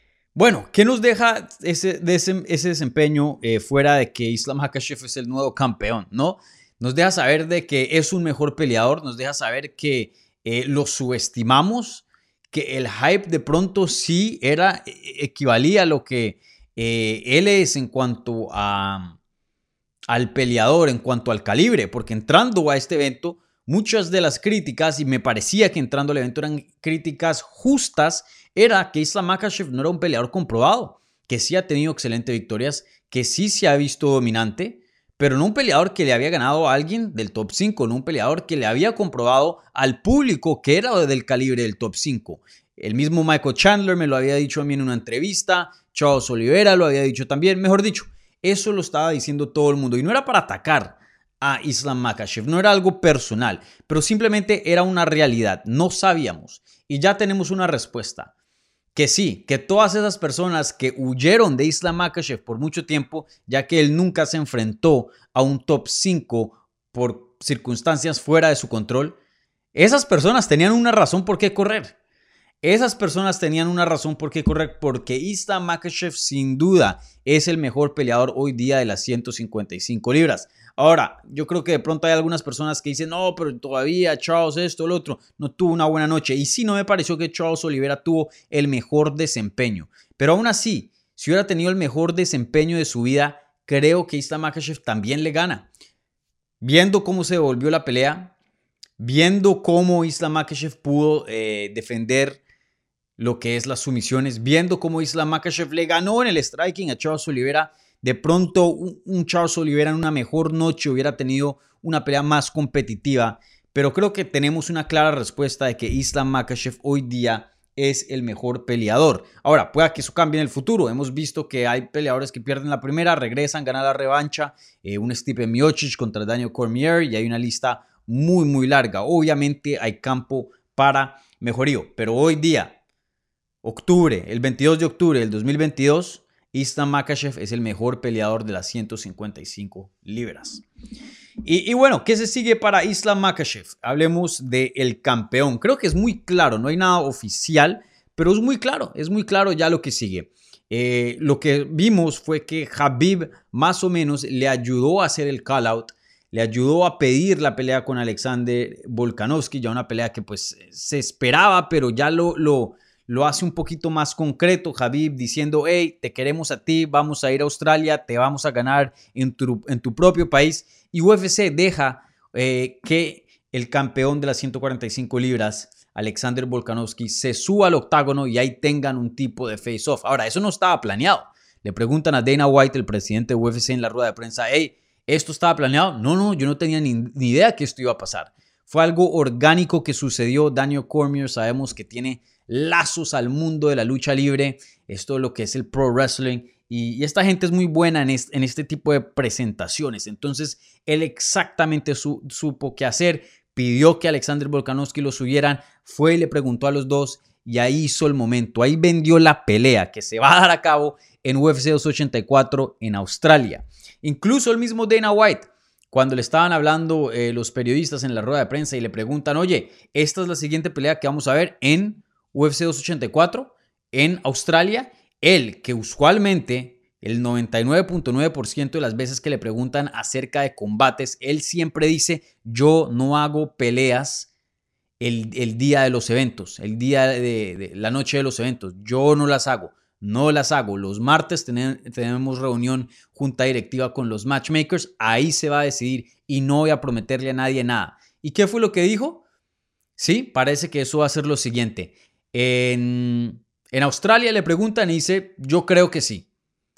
bueno, ¿qué nos deja ese, ese, desempeño eh, fuera de que Islam Makachev es el nuevo campeón, no? Nos deja saber de que es un mejor peleador, nos deja saber que eh, lo subestimamos, que el hype de pronto sí era, equivalía a lo que él es en cuanto a, al peleador, en cuanto al calibre, porque entrando a este evento, muchas de las críticas, y me parecía que entrando al evento eran críticas justas, era que Islam Makachev no era un peleador comprobado, que sí ha tenido excelentes victorias, que sí se ha visto dominante, pero no un peleador que le había ganado a alguien del top 5, no un peleador que le había comprobado al público que era del calibre del top 5. El mismo Michael Chandler me lo había dicho a mí en una entrevista, Charles Oliveira lo había dicho también, mejor dicho, eso lo estaba diciendo todo el mundo. Y no era para atacar a Islam Makachev, no era algo personal, pero simplemente era una realidad, no sabíamos. Y ya tenemos una respuesta que sí, que todas esas personas que huyeron de Islam Makachev por mucho tiempo, ya que él nunca se enfrentó a un top 5 por circunstancias fuera de su control, esas personas tenían una razón por qué correr. Esas personas tenían una razón por qué correr, porque Islam Makachev sin duda es el mejor peleador hoy día de las 155 libras. Ahora, yo creo que de pronto hay algunas personas que dicen, no, pero todavía Charles esto, el otro, no tuvo una buena noche. Y sí, no me pareció que Charles Oliveira tuvo el mejor desempeño. Pero aún así, si hubiera tenido el mejor desempeño de su vida, creo que Islam Makhachev también le gana. Viendo cómo se volvió la pelea, viendo cómo Islam Makhachev pudo eh, defender lo que es las sumisiones, viendo cómo Islam Makhachev le ganó en el striking a Charles Oliveira, de pronto un, Charles Oliveira en una mejor noche hubiera tenido una pelea más competitiva, pero creo que tenemos una clara respuesta de que Islam Makachev hoy día es el mejor peleador. Ahora, pueda que eso cambie en el futuro. Hemos visto que hay peleadores que pierden la primera, regresan, ganan la revancha. Eh, un Stipe Miocic contra Daniel Cormier y hay una lista muy, muy larga. Obviamente hay campo para mejorío, pero hoy día, octubre, el 22 de octubre del 2022, Islam Makachev es el mejor peleador de las 155 libras. Y, bueno, ¿qué se sigue para Islam Makachev? Hablemos del campeón. Creo que es muy claro, no hay nada oficial, pero es muy claro, es muy claro ya lo que sigue. Eh, lo que vimos fue que Habib más o menos le ayudó a hacer el call out, le ayudó a pedir la pelea con Alexander Volkanovski, ya una pelea que pues se esperaba, pero ya lo, lo, lo hace un poquito más concreto, Javib, diciendo, hey, te queremos a ti, vamos a ir a Australia, te vamos a ganar en tu, en tu propio país. Y UFC deja eh, que el campeón de las 145 libras, Alexander Volkanovski, se suba al octágono y ahí tengan un tipo de face-off. Ahora, eso no estaba planeado. Le preguntan a Dana White, el presidente de UFC, en la rueda de prensa, hey, ¿esto estaba planeado? No, no, yo no tenía ni, ni idea que esto iba a pasar. Fue algo orgánico que sucedió. Daniel Cormier sabemos que tiene lazos al mundo de la lucha libre, esto es lo que es el pro wrestling. Y, esta gente es muy buena en este, tipo de presentaciones. Entonces, él exactamente supo qué hacer, pidió que Alexander Volkanovski lo subieran, fue y le preguntó a los dos y ahí hizo el momento, ahí vendió la pelea que se va a dar a cabo en UFC 284 en Australia. Incluso el mismo Dana White, cuando le estaban hablando eh, los periodistas en la rueda de prensa y le preguntan, oye, esta es la siguiente pelea que vamos a ver en UFC 284 en Australia, él que usualmente el 99.9% de las veces que le preguntan acerca de combates, él siempre dice, yo no hago peleas el, día de los eventos, el día de, la noche de los eventos, yo no las hago, no las hago. Los martes tenemos reunión junta directiva con los matchmakers, ahí se va a decidir y no voy a prometerle a nadie nada. ¿Y qué fue lo que dijo? Sí, parece que eso va a ser lo siguiente. En, Australia le preguntan y dice, yo creo que sí.